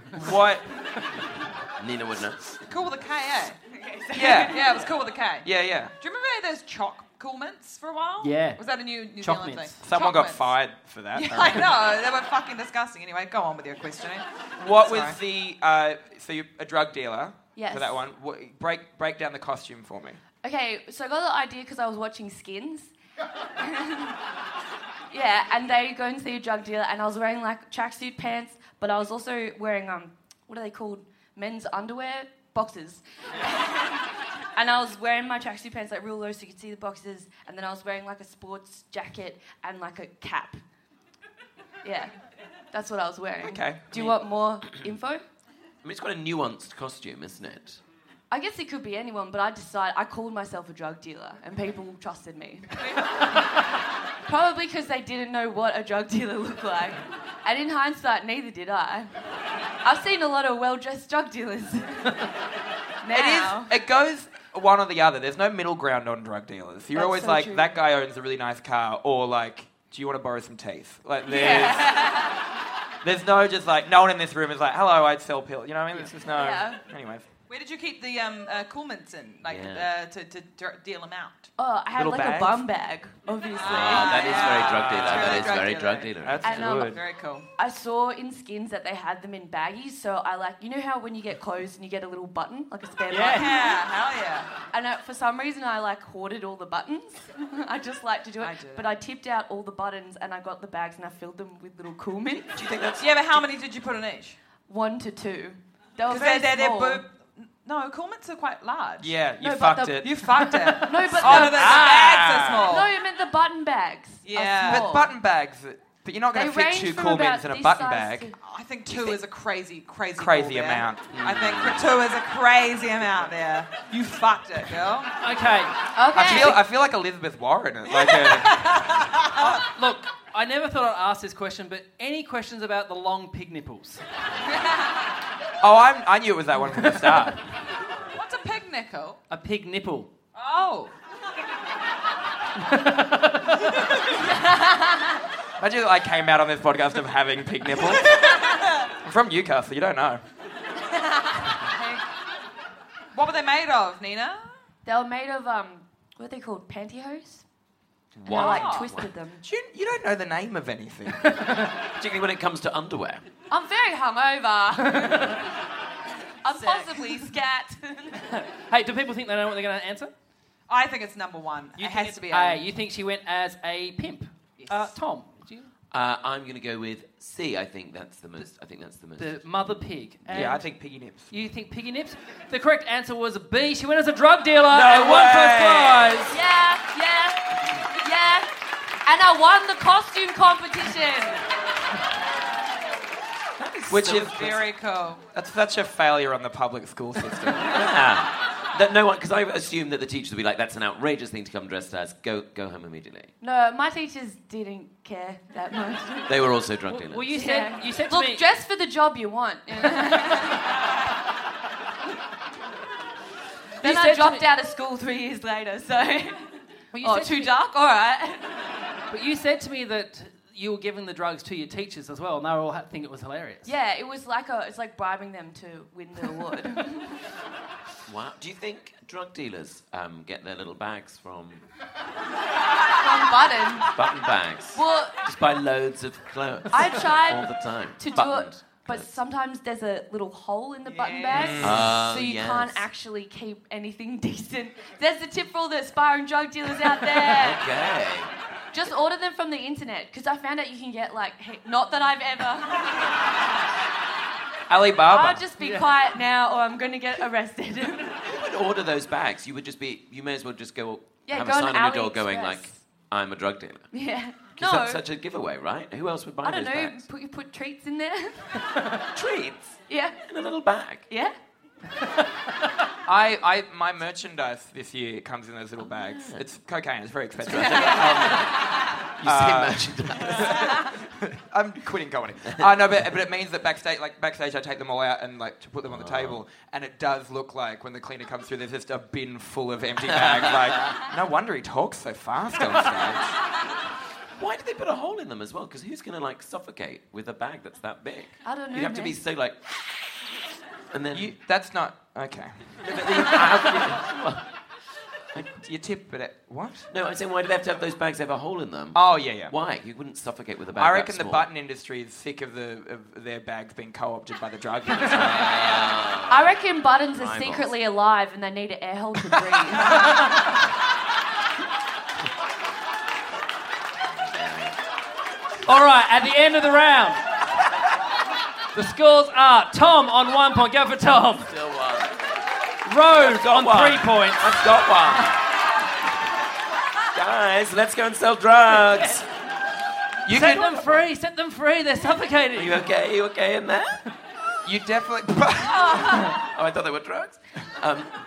What? Nina would know. Cool with a K, eh? Yeah, Yeah, it was cool with a K. yeah, yeah. Do you remember those chalk cool mints for a while? Yeah. Was that a new New Chalk Zealand mints. thing? Someone Chalk got mints. fired for that. I Yeah, reckon. I know. They were fucking disgusting. Anyway, go on with your questioning. What Sorry. was the uh, so you're a drug dealer Yes. for that one? What, break break down the costume for me. Okay, so I got the idea because I was watching Skins. yeah, and they go and see a drug dealer, and I was wearing like tracksuit pants, but I was also wearing um, what are they called? Men's underwear boxes. and I was wearing my tracksuit pants like real low so you could see the boxes, and then I was wearing like a sports jacket and like a cap. Yeah, that's what I was wearing. Okay. Do you want more info? I mean, it's quite a nuanced costume, isn't it? I guess it could be anyone, but I decided I called myself a drug dealer, and people trusted me. Probably because they didn't know what a drug dealer looked like, and in hindsight, neither did I. I've seen a lot of well-dressed drug dealers. now, It is. It goes one or the other. There's no middle ground on drug dealers. You're That's always so like, true. that guy owns a really nice car, or like, do you want to borrow some teeth? Like, there's. There's no just like no one in this room is like hello I'd sell pills you know what I mean there's just no Yeah. anyways Where did you keep the um, uh, cool mints in, like Yeah. uh, to, to dr- deal them out? oh, I had Little like bags? a bum bag, obviously. Ah, that is very drug dealer. It's really That is drug very dealer. drug dealer. Uh, that's And, um, good Very cool. I saw in skins that they had them in baggies, so I like, you know how when you get clothes and you get a little button, like a spare button. Yeah, hell yeah. And I, for some reason, I like hoarded all the buttons. I just like to do it. I do but that. I tipped out all the buttons and I got the bags and I filled them with little cool mints. do you think that's Yeah, but how many did you put in each? One to two. They were Because very they're, they're, they're small. boob. No, cool mints are quite large. yeah you No, but fucked the- it You fucked it. no, No, but oh, the, the Ah. bags are small. no, I meant the button bags. are Yeah. small. but button bags but you're not They going to fit range two from cool about mints in a this button size bag to- I think two is a crazy, crazy, Crazy call there. amount. I think two is a crazy amount there. You fucked it, girl. Okay. I Okay. feel I feel like Elizabeth Warren like a, Look, I never thought I'd ask this question, but any questions about the long pig nipples? oh I'm, I knew it was that one from the start What's a pig nickel? A pig nipple. Oh, Imagine if I came out on this podcast of having pig nipples. I'm from Newcastle, you don't know. what were they made of, Nina? they were made of um, what are they called? Pantyhose. And Wow. I Oh. like twisted them. You, you don't know the name of anything. Particularly when it comes to underwear. I'm very hungover. I'm possibly scat. Hey, do people think they know what they're going to answer? I think it's number one. You it think has to be. Uh, A. you think she went as a pimp? Uh, Tom, do you- Uh, I'm going to go with C. I think that's the most. I think that's the most. the mother pig. And yeah, I think piggy nips. You think piggy nips? The correct answer was B. She went as a drug dealer. No way. One plus Yeah, yeah, yeah. And I won the costume competition. Which is Very cool. that's such a failure on the public school system. Ah. that no one, because I assume that the teachers would be like, "That's an outrageous thing to come dressed as. Go, go home immediately." No, my teachers didn't care that much. They were also drug five. dealers. Well, you said Yeah. you said to Look, me. dress for the job you want. then you said I to dropped me- out of school three years later, so. well, you Oh, said to too me- dark? All right. But you said to me that you were giving the drugs to your teachers as well, and they all ha- think it was hilarious. Yeah, it was like a, it's like bribing them to win the award. wow. Do you think drug dealers um, get their little bags from One button. button bags? Well, Just buy loads of clothes. I tried all the time to do Buttoned. it, but sometimes there's a little hole in the button bag, Yes. Mm. so Oh, you yes. can't actually keep anything decent. There's the tip for all the aspiring drug dealers out there. Okay. Just order them from the internet, because I found out you can get like, he- not that I've ever. Alibaba. I'll just be quiet now, or I'm going to get arrested. would order those bags, you would just be, you may as well just go Yeah, have go a on sign on your door going AliExpress. like, I'm a drug dealer. yeah. Because No. that's such a giveaway, right? Who else would buy I don't those know. bags? Put you put treats in there. Treats yeah. in a little bag. Yeah. I, I, my merchandise this year comes in those little bags. It's cocaine. It's very expensive. You say merchandise. I'm quitting comedy. Uh, no, but, but it means that backstage, like backstage, I take them all out and like to put them on the table, and it does look like when the cleaner comes through, there's just a bin full of empty bags. Like, no wonder he talks so fast on stage. Why did they put a hole in them as well? Because who's going to like suffocate with a bag that's that big? I don't know, You have to be man. so like, and then You, that's not okay. You tip it. At, what? no, I'm saying why do they have to have those bags have a hole in them? Oh yeah, yeah. Why you wouldn't suffocate with a bag? I that reckon the small. button industry is sick of the of their bags being co-opted by the drug industry. I reckon buttons are Eyeballs. secretly alive and they need an air hole to breathe. All right, at the end of the round, the scores are Tom on one point. Go for Tom. Still one. Rose on one. three points. I've got one. Guys, let's go and sell drugs. You Set can. them free. Set them free. They're Are suffocating. you okay? you okay in there? Oh, You definitely. oh, I thought they were drugs. All